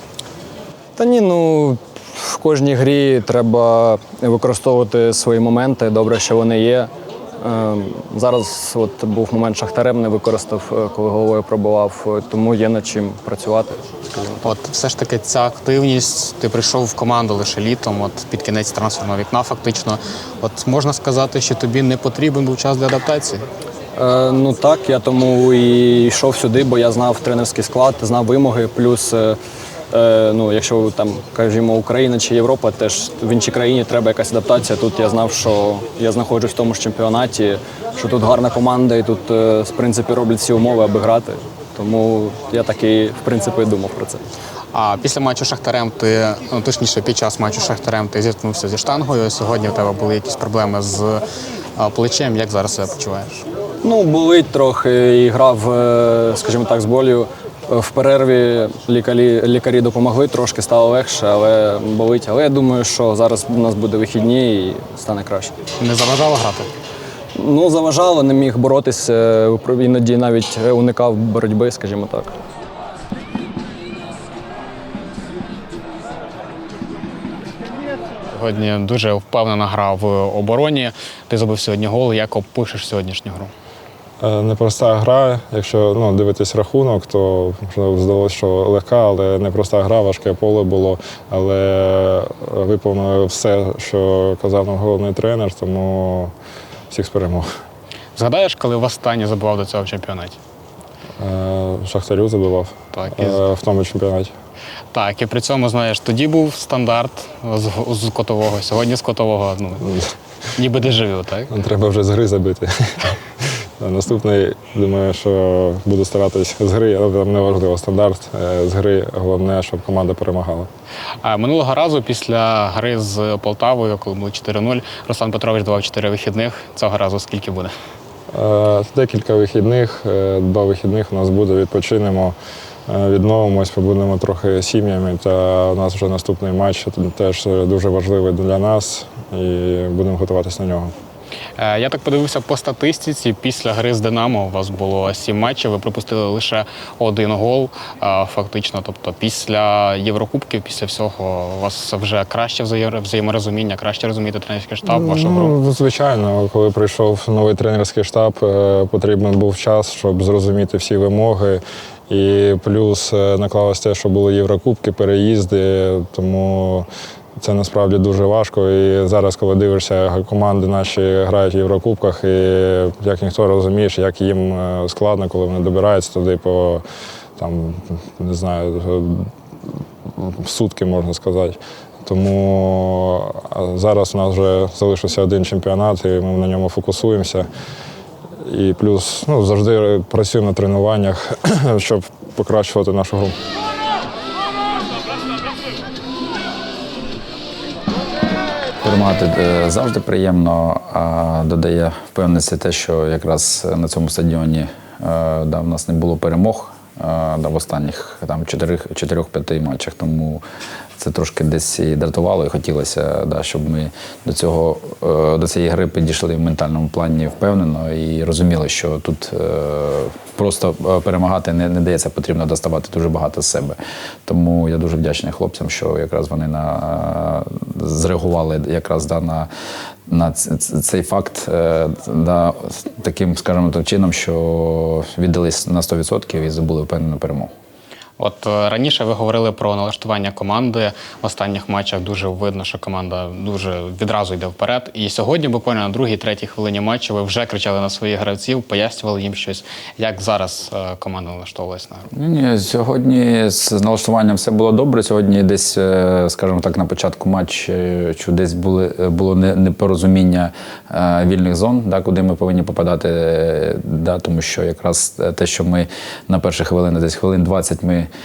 Та ні, ну в кожній грі треба використовувати свої моменти. Добре, що вони є. Е, Зараз от був момент Шахтарем, не використав, е, коли головою пробував, е, тому є над чим працювати. От все ж таки ця активність, ти прийшов в команду лише літом, от під кінець трансферного вікна, фактично. От можна сказати, що тобі не потрібен був час для адаптації. Е, Ну так, я тому і йшов сюди, бо я знав тренерський склад, знав вимоги. Плюс, ну, якщо там кажімо Україна чи Європа, теж в іншій країні треба якась адаптація. Тут я знав, що я знаходжусь в тому ж чемпіонаті, що тут гарна команда, і тут е, в принципі роблять всі умови, аби грати. Тому я так і в принципі думав про це. А після матчу Шахтарем ти, ну точніше, під час матчу Шахтарем ти зіткнувся зі штангою. Сьогодні у тебе були якісь проблеми з а, плечем. Як зараз себе почуваєш? Ну, болить трохи і грав, е, скажімо так, з болю. В перерві лікарі, лікарі допомогли, трошки стало легше, але болить. Але я думаю, що зараз у нас буде вихідні і стане краще. Не заважало грати? Ну, заважало, не міг боротися, е, іноді навіть уникав боротьби, скажімо так. Сьогодні дуже впевнено грав в обороні. Ти забив сьогодні гол. Як опишеш сьогоднішню гру? Е, Непроста гра. Якщо ну, дивитись рахунок, то здалося, що легка, але непроста гра, важке поле було. Але виповнили все, що казав нам головний тренер, тому всіх з перемог. Згадаєш, коли востаннє забивав до цього в чемпіонаті? Е, Шахтарю забивав Так, і, е, в тому чемпіонаті. так, і при цьому, знаєш, тоді був стандарт з, з котового, сьогодні з котового, ну, ніби дежавю, так? Треба вже з гри забити. Наступний, думаю, що буду старатись з гри, але там не важливо стандарт. Е, З гри головне, щоб команда перемагала. А минулого разу після гри з Полтавою, коли було 4-0, Руслан Петрович давав 4 вихідних. Цього разу скільки буде? Е, Декілька вихідних, е, два вихідних у нас буде, відпочинемо, відновимось, побудемо трохи сім'ями. Та у нас вже наступний матч теж дуже важливий для нас і будемо готуватися на нього. Е, Я так подивився по статистиці. Після гри з Динамо у вас було сім матчів. Ви пропустили лише один гол. е, Фактично, тобто після Єврокубків, після всього, у вас вже краще взаєморозуміння, краще розумієте тренерський штаб, вашу гру. Ну, звичайно, коли прийшов новий тренерський штаб, е, потрібен був час, щоб зрозуміти всі вимоги. І плюс наклалось те, що були Єврокубки, переїзди, тому це насправді дуже важко. І зараз, коли дивишся, команди наші грають в Єврокубках, і як ніхто розумієш, як їм е, складно, коли вони добираються туди по там, не знаю, сутки, можна сказати. Тому зараз у нас вже залишився один чемпіонат, і ми на ньому фокусуємося. І плюс ну, завжди працюємо на тренуваннях, щоб покращувати нашу гру. Перемагати е, завжди приємно, додає впевненості те, що якраз на цьому стадіоні е, да, в нас не було перемог е, да, в останніх там, 4-5 матчах. Тому це трошки десь і дратувало, і хотілося, да, щоб ми до, цього, е, до цієї гри підійшли в ментальному плані впевнено і розуміли, що тут е, просто е, перемагати не, не дається, потрібно доставати дуже багато з себе. Тому я дуже вдячний хлопцям, що якраз вони на, зреагували якраз да, на, на цей факт да, таким, скажімо чином, що віддались на 100% і забули впевнену перемогу. От е, раніше ви говорили про налаштування команди. В останніх матчах дуже видно, що команда дуже відразу йде вперед. І сьогодні, буквально на другій, третій хвилині матчу, ви вже кричали на своїх гравців, пояснювали їм щось. Як зараз е, команда налаштовувалась на гру? Ні, ні, сьогодні з налаштуванням все було добре. Сьогодні десь, е, скажімо так, на початку матчу що десь були, було непорозуміння вільних зон, да, куди ми повинні попадати. Да, тому що якраз те, що ми на перші хвилини, десь хвилин 20 ми